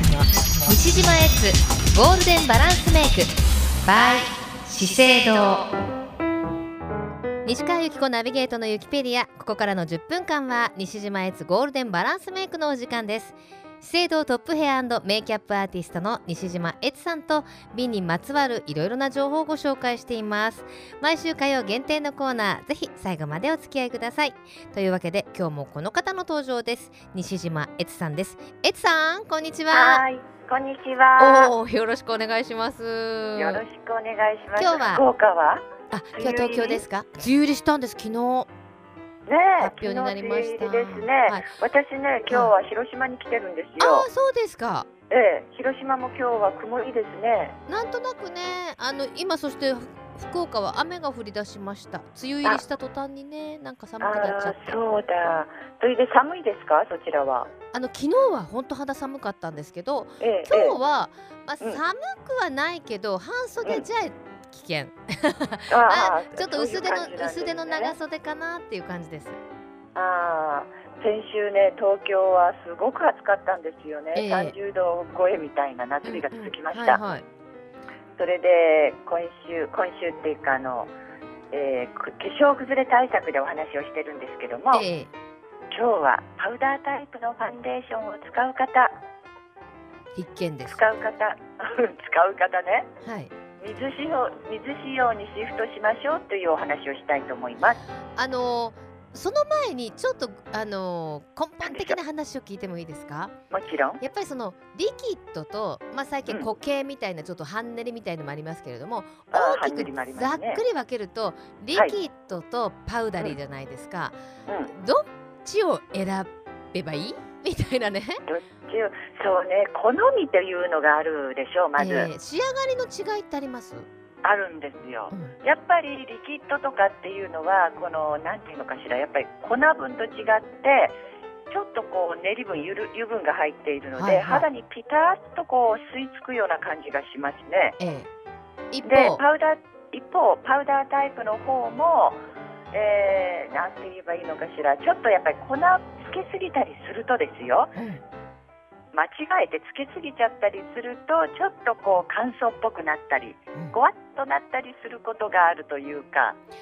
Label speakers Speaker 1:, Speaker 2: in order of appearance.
Speaker 1: 西島エッツゴールデンバランスメイク by 資生堂西川由紀子ナビゲートのユキペディアここからの10分間は西島エッツゴールデンバランスメイクのお時間です資生堂トップヘアメイキャップアーティストの西島悦さんと美にまつわるいろいろな情報をご紹介しています毎週火曜限定のコーナーぜひ最後までお付き合いくださいというわけで今日もこの方の登場です西島悦さんです悦さんこんにちは
Speaker 2: はい、こんにちは。
Speaker 1: おお、よろしくお願いします。よ
Speaker 2: よろしくお願いします。
Speaker 1: 今日は
Speaker 2: 福岡は
Speaker 1: あ、今日は東京ですか。梅雨入りしたんです。昨日
Speaker 2: ねえ、
Speaker 1: 発表になりました。
Speaker 2: 昨日梅雨入りですね。
Speaker 1: はい、
Speaker 2: 私ね、今日は広島に来てるんです
Speaker 1: あ
Speaker 2: よ
Speaker 1: あ、。そうですか。
Speaker 2: ええ、広島も今日は曇りですね。
Speaker 1: なんとなくね、あの今そして福岡は雨が降り出しました。梅雨入りした途端にね、なんか寒くなっちゃ
Speaker 2: あ
Speaker 1: って。
Speaker 2: あ、そうだ。それで寒いですか、そちらは。
Speaker 1: あの昨日は本当肌寒かったんですけど、
Speaker 2: ええ、ええ
Speaker 1: 今日は、まあ、
Speaker 2: うん
Speaker 1: 寒くはないけど、半袖じゃ危険。
Speaker 2: あ
Speaker 1: あ、ちょっと薄手の、薄手の長
Speaker 2: さ。
Speaker 1: 袖かなっていう感じです。
Speaker 2: ああ。先週ね、東京はすごく暑かったんですよね、
Speaker 1: ええ
Speaker 2: 30度超えみたいな夏日が続きました、
Speaker 1: うんうんはいはい。
Speaker 2: それで今週今週っていうかあの、えーく化粧崩れ対策でお話をしてるんですけども、
Speaker 1: ええ
Speaker 2: 今日はパウダータイプのファンデーションを使う方
Speaker 1: 必見です
Speaker 2: 使。う方 使う方ね
Speaker 1: はい。
Speaker 2: 水使用水使用にシフトしましょうというお話をしたいと思います。
Speaker 1: あのーその前にちょっとあのー根本的な話を聞いてもいいですか
Speaker 2: もちろん、
Speaker 1: やっぱりそのリキッドと、まあ、最近
Speaker 2: うん
Speaker 1: 固形みたいなちょっと半練りみたいのもありますけれども、
Speaker 2: あー
Speaker 1: 大き
Speaker 2: 半練
Speaker 1: く
Speaker 2: りも
Speaker 1: ざ
Speaker 2: あ
Speaker 1: っ
Speaker 2: りますね
Speaker 1: くり分けると、
Speaker 2: はい
Speaker 1: リキッドとパウダリーじゃないですか、
Speaker 2: うん、
Speaker 1: どっちを選べばいいみたいなね、
Speaker 2: 一応そうね好みというのがあるでしょうまず、
Speaker 1: えー仕上がりの違いってあります、
Speaker 2: あるんですよ
Speaker 1: う。ん
Speaker 2: やっぱりリキッドとかっていうのはこのなんていうのかしらやっぱり粉分と違ってちょっとこう練り分ゆる油分が入っているので、
Speaker 1: はいはい
Speaker 2: 肌にピタッとこう吸い付くような感じがしますね。
Speaker 1: えー一
Speaker 2: で
Speaker 1: 方
Speaker 2: パウダー一方パウダータイプの方も、えー、なんて言えばいいのかしらちょっとやっぱり粉つけすぎたりするとですよ
Speaker 1: うん
Speaker 2: 間違えてつけすぎちゃったりするとちょっとこう乾燥っぽくなったり
Speaker 1: うん
Speaker 2: ごわっとなったりすることがあるというか。